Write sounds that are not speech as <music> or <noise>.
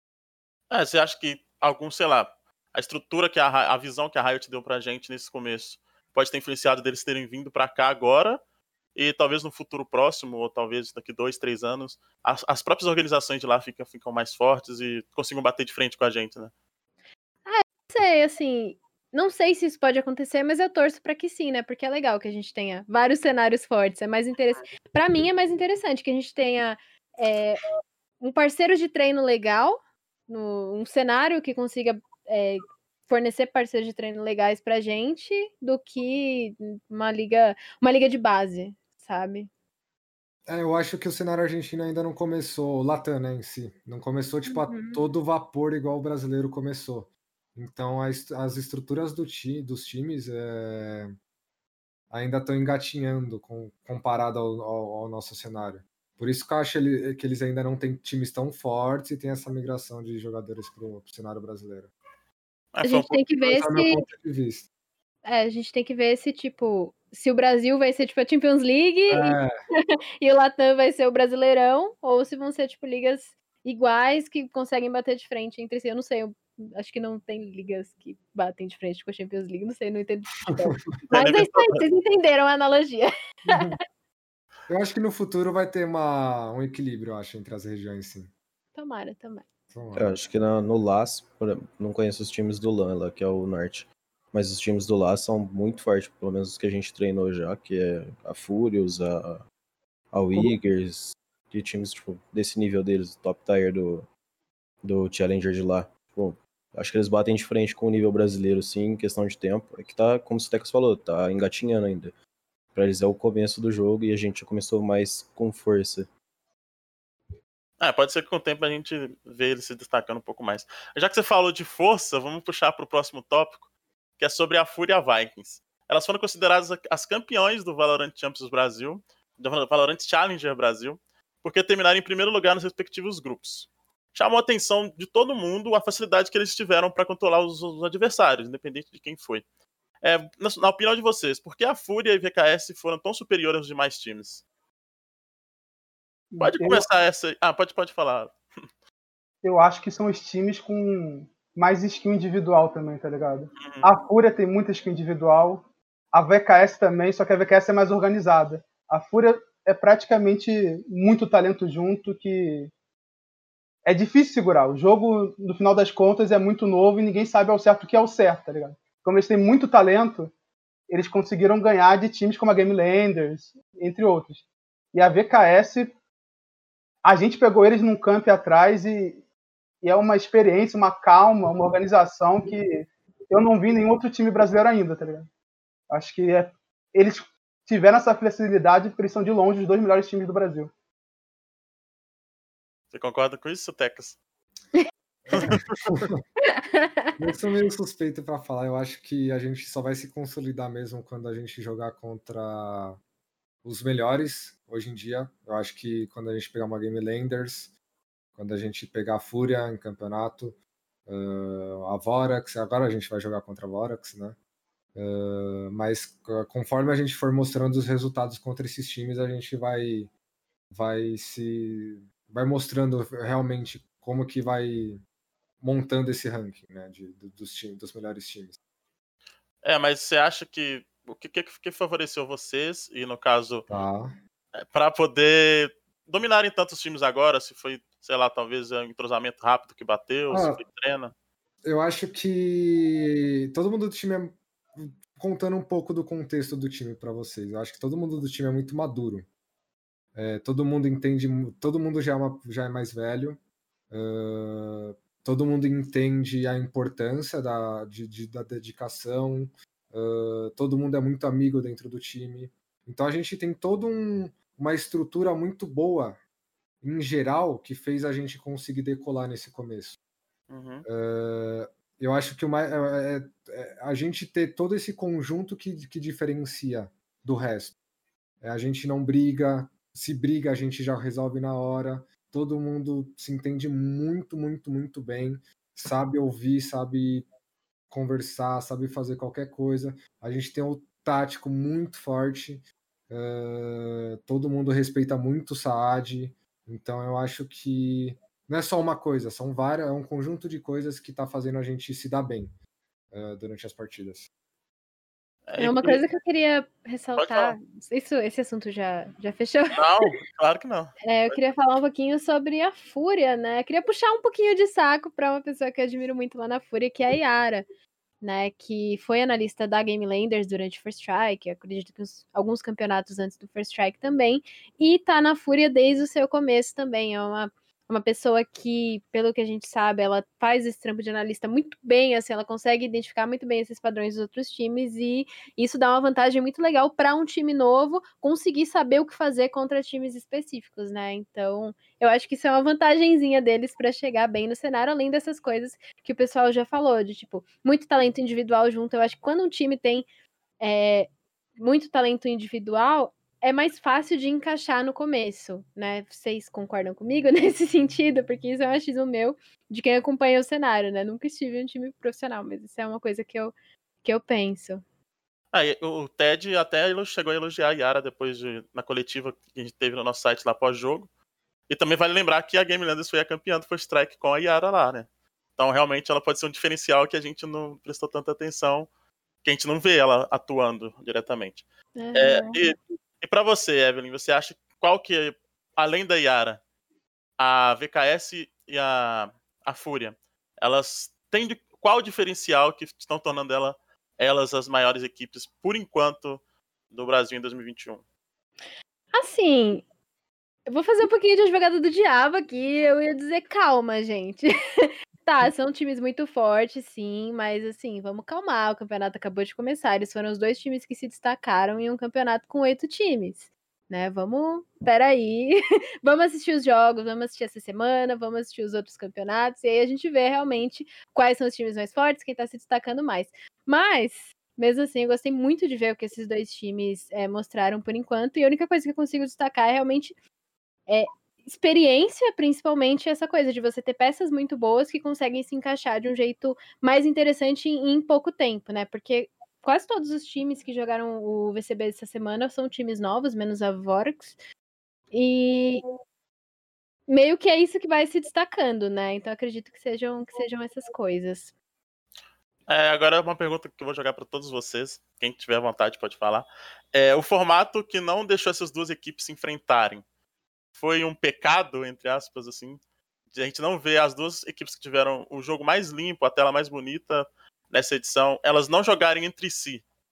É, você acha que algum, sei lá, a estrutura que a, a visão que a Riot deu pra gente nesse começo pode ter influenciado deles terem vindo pra cá agora e talvez no futuro próximo, ou talvez daqui dois, três anos, as, as próprias organizações de lá ficam, ficam mais fortes e consigam bater de frente com a gente, né? Não sei, assim, não sei se isso pode acontecer, mas eu torço pra que sim, né? Porque é legal que a gente tenha vários cenários fortes. É mais interessante. Para mim é mais interessante que a gente tenha é, um parceiro de treino legal, no, um cenário que consiga é, fornecer parceiros de treino legais pra gente, do que uma liga, uma liga de base, sabe? É, eu acho que o cenário argentino ainda não começou, o Latam, né, em si. Não começou, tipo, Uhum. a todo vapor igual o brasileiro começou. Então, a est- as estruturas do ti, dos times é, ainda estão engatinhando com, comparado ao, ao- ao nosso cenário. Por isso que eu acho ele- que eles ainda não têm times tão fortes e tem essa migração de jogadores para o cenário brasileiro. É, A um gente tem que ver se. ponto de vista. É, a gente tem que ver se, tipo, se o Brasil vai ser, tipo, a Champions League e É, <laughs> e o Latam vai ser o Brasileirão, ou se vão ser, tipo, ligas iguais que conseguem bater de frente entre si. Eu não sei, eu acho que não tem ligas que batem de frente com a Champions League, não sei, não entendo. <laughs> Mas é isso aí, vocês entenderam a analogia. eu acho que no futuro vai ter uma, um equilíbrio, eu acho, entre as regiões, sim. Tomara, tomara. Lá. Eu acho que na- no LAS, não conheço os times do LAN lá, que é o Norte. Mas os times do LAS são muito fortes, pelo menos os que a gente treinou já, que é a Furious, a, a Wiggers, de times tipo, desse nível deles, top tier do, do Challenger de lá. Tipo, acho que eles batem de frente com o nível brasileiro, sim, em questão de tempo. É que tá, como o Stecos falou, tá engatinhando ainda. Pra eles é o começo do jogo e a gente já começou mais com força. É, pode ser que com o tempo a gente vê ele se destacando um pouco mais. Já que você falou de força, vamos puxar para o próximo tópico, que é sobre a Fúria Vikings. Elas foram consideradas as campeões do Valorant Champions Brasil, do Valorant Challenger Brasil, porque terminaram em primeiro lugar nos respectivos grupos. Chamou a atenção de todo mundo a facilidade que eles tiveram para controlar os, os adversários, independente de quem foi. É, na, na opinião de vocês, por que a Fúria e a VKS foram tão superiores aos demais times? Pode começar essa. Ah, pode, pode falar. eu acho que são os times com mais skill individual também, tá ligado? Uhum. A Fúria tem muita skill individual, a VKS também, só que a VKS é mais organizada. A Fúria é praticamente muito talento junto que é difícil segurar. O jogo, no final das contas, é muito novo e ninguém sabe ao certo o que é o certo, tá ligado? Como eles têm muito talento, eles conseguiram ganhar de times como a Game Landers, entre outros. E a VKS, a gente pegou eles num camp atrás e, e é uma experiência, uma calma, uma organização que eu não vi em nenhum outro time brasileiro ainda, tá ligado? Acho que é- eles tiveram essa flexibilidade porque eles são de longe os dois melhores times do Brasil. Você concorda com isso, Tecas? <laughs> Eu sou meio suspeito para falar. Eu acho que a gente só vai se consolidar mesmo quando a gente jogar contra os melhores hoje em dia. Eu acho que quando a gente pegar uma Game Landers, quando a gente pegar a Fúria em campeonato, uh, a Vorax, agora a gente vai jogar contra a Vorax, né? Uh, mas conforme a gente for mostrando os resultados contra esses times, a gente vai vai se vai mostrando realmente como que vai montando esse ranking, né, de, dos times, dos melhores times. É, mas você acha que o que, que, que favoreceu vocês e no caso tá. é, para poder dominarem tantos times agora? Se foi, sei lá, talvez um entrosamento rápido que bateu, ah, se foi treina? Eu acho que todo mundo do time é contando um pouco do contexto do time para vocês. Eu acho que todo mundo do time é muito maduro. É, todo mundo entende, todo mundo já é, uma, já é mais velho. Uh, todo mundo entende a importância da, de, de, da dedicação. Uh, todo mundo é muito amigo dentro do time. Então a gente tem toda um, uma estrutura muito boa em geral que fez a gente conseguir decolar nesse começo. Uhum. Uh, eu acho que uma, é, é, é, a gente ter todo esse conjunto que, que diferencia do resto. É, a gente não briga, se briga a gente já resolve na hora. Todo mundo se entende muito, muito, muito bem, sabe ouvir, sabe conversar, sabe fazer qualquer coisa. A gente tem o tático muito forte. Uh, todo mundo respeita muito o Saad. Então eu acho que não é só uma coisa, são várias, é um conjunto de coisas que está fazendo a gente se dar bem uh, durante as partidas. É uma coisa que eu queria ressaltar. Isso, esse assunto já, já fechou? Não, claro que não. <laughs> É, eu queria falar um pouquinho sobre a Fúria, né? Eu queria puxar um pouquinho de saco para uma pessoa que eu admiro muito lá na Fúria, que é a Yara, né? Que foi analista da Game Landers durante o First Strike, acredito que uns, alguns campeonatos antes do First Strike também, e tá na Fúria desde o seu começo também. É uma uma pessoa que, pelo que a gente sabe, ela faz esse trampo de analista muito bem, assim, ela consegue identificar muito bem esses padrões dos outros times e isso dá uma vantagem muito legal para um time novo conseguir saber o que fazer contra times específicos, né? Então, eu acho que isso é uma vantagenzinha deles para chegar bem no cenário, além dessas coisas que o pessoal já falou, de tipo, muito talento individual junto. Eu acho que quando um time tem é, muito talento individual, é mais fácil de encaixar no começo, né? Vocês concordam comigo <laughs> nesse sentido? Porque isso é um achismo meu de quem acompanha o cenário, né? Nunca estive em um time profissional, mas isso é uma coisa que eu, que eu penso. Ah, o Ted até chegou a elogiar a Yara depois de, na coletiva que a gente teve no nosso site lá pós-jogo. E também vale lembrar que a Game Landers foi a campeã do First Strike com a Yara lá, né? Então realmente ela pode ser um diferencial que a gente não prestou tanta atenção, que a gente não vê ela atuando diretamente. Uhum. É, e e para você, Evelyn, você acha qual que, além da Yara, a VKS e a, a Fúria, elas têm de, qual o diferencial que estão tornando ela, elas as maiores equipes, por enquanto, do Brasil em 2021? Assim, eu vou fazer um pouquinho de jogada do diabo aqui. Eu ia dizer calma, gente. <laughs> tá, são times muito fortes, sim, mas assim, vamos calmar. O campeonato acabou de começar. Eles foram os dois times que se destacaram em um campeonato com oito times. Né, vamos, peraí, <laughs> vamos assistir os jogos, vamos assistir essa semana, vamos assistir os outros campeonatos, e aí a gente vê realmente quais são os times mais fortes, quem tá se destacando mais. Mas, mesmo assim, eu gostei muito de ver o que esses dois times é, mostraram por enquanto, e a única coisa que eu consigo destacar é realmente é, experiência, principalmente, essa coisa de você ter peças muito boas que conseguem se encaixar de um jeito mais interessante em, pouco tempo, né? Porque quase todos os times que jogaram o VCB essa semana são times novos, menos a Vorax. E meio que é isso que vai se destacando, né? Então acredito que sejam, que sejam essas coisas. É, agora uma pergunta que eu vou jogar para todos vocês. Quem tiver vontade pode falar. É, o formato que não deixou essas duas equipes se enfrentarem foi um pecado, entre aspas, assim. De a gente não ver as duas equipes que tiveram o jogo mais limpo, a tela mais bonita nessa edição, elas não jogarem entre si.